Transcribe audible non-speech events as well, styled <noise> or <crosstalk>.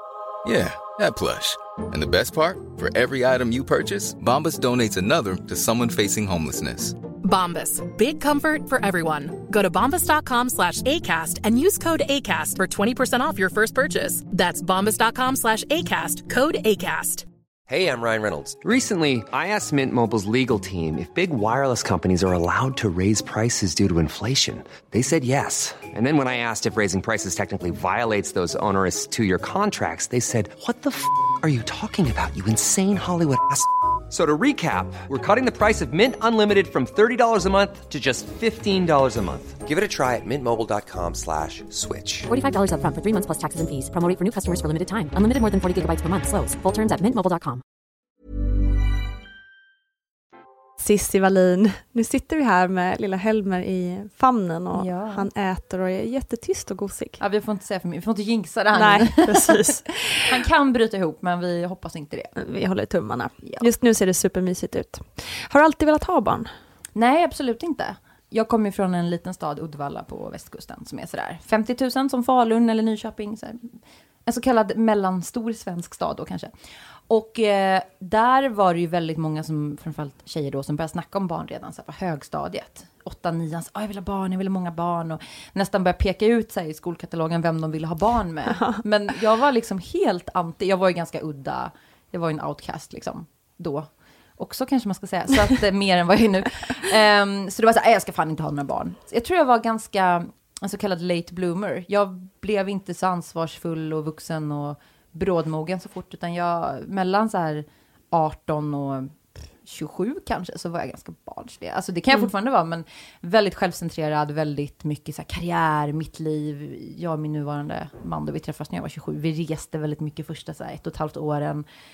Yeah, that plush. And the best part? For every item you purchase, Bombas donates another to someone facing homelessness. Bombas. Big comfort for everyone. Go to bombas.com slash ACAST and use code ACAST for 20% off your first purchase. That's bombas.com slash ACAST. Code ACAST. Hey, I'm Ryan Reynolds. Recently, I asked Mint Mobile's legal team if big wireless companies are allowed to raise prices due to inflation. They said yes. And then when I asked if raising prices technically violates those onerous two-year contracts, they said, what the f*** are you talking about, you insane Hollywood ass?" So to recap, we're cutting the price of Mint Unlimited from $30 a month to just $15 a month. Give it a try at mintmobile.com slash switch. $45 up front for three months plus taxes and fees. Promo rate for new customers for limited time. Unlimited more than 40 gigabytes per month. Slows. Full terms at mintmobile.com. Cissi Wallin, nu sitter vi här med lilla Helmer i famnen och Ja. han äter och är jättetyst och gosig. Ja, vi får inte säga för mycket, vi får inte jinxa det här. Nej, <laughs> precis. Han kan bryta ihop, men vi hoppas inte det. Vi håller tummarna. Ja. Just nu ser det supermysigt ut. Har du alltid velat ha barn? Nej, absolut inte. Jag kommer ju från en liten stad, Uddevalla på västkusten, som är sådär 50 000 som Falun eller Nyköping. Så här. En så kallad mellanstor svensk stad då kanske. Och eh, där var det ju väldigt många som, framförallt tjejer då, som började snacka om barn redan så här, på högstadiet. Åtta, nian, så, "Ah, jag vill ha barn, jag vill ha många barn. Och nästan började peka ut sig i skolkatalogen vem de ville ha barn med. <laughs> Men jag var liksom helt anti, jag var ju ganska udda, jag var ju en outcast liksom, då också kanske man ska säga, så att eh, mer än vad jag är nu. <laughs> Ehm, så det var så här, "Nej, jag ska fan inte ha några barn. Så jag tror jag var ganska en så kallad late bloomer. Jag blev inte så ansvarsfull och vuxen och brådmogen så fort, utan jag mellan så här 18 och 27 kanske, så var jag ganska barnslig. Alltså det kan jag Mm. fortfarande vara, men väldigt självcentrerad, väldigt mycket så här karriär, mitt liv. Jag och min nuvarande man, då vi träffades när jag var 27, vi reste väldigt mycket första så här, ett och ett halvt åren.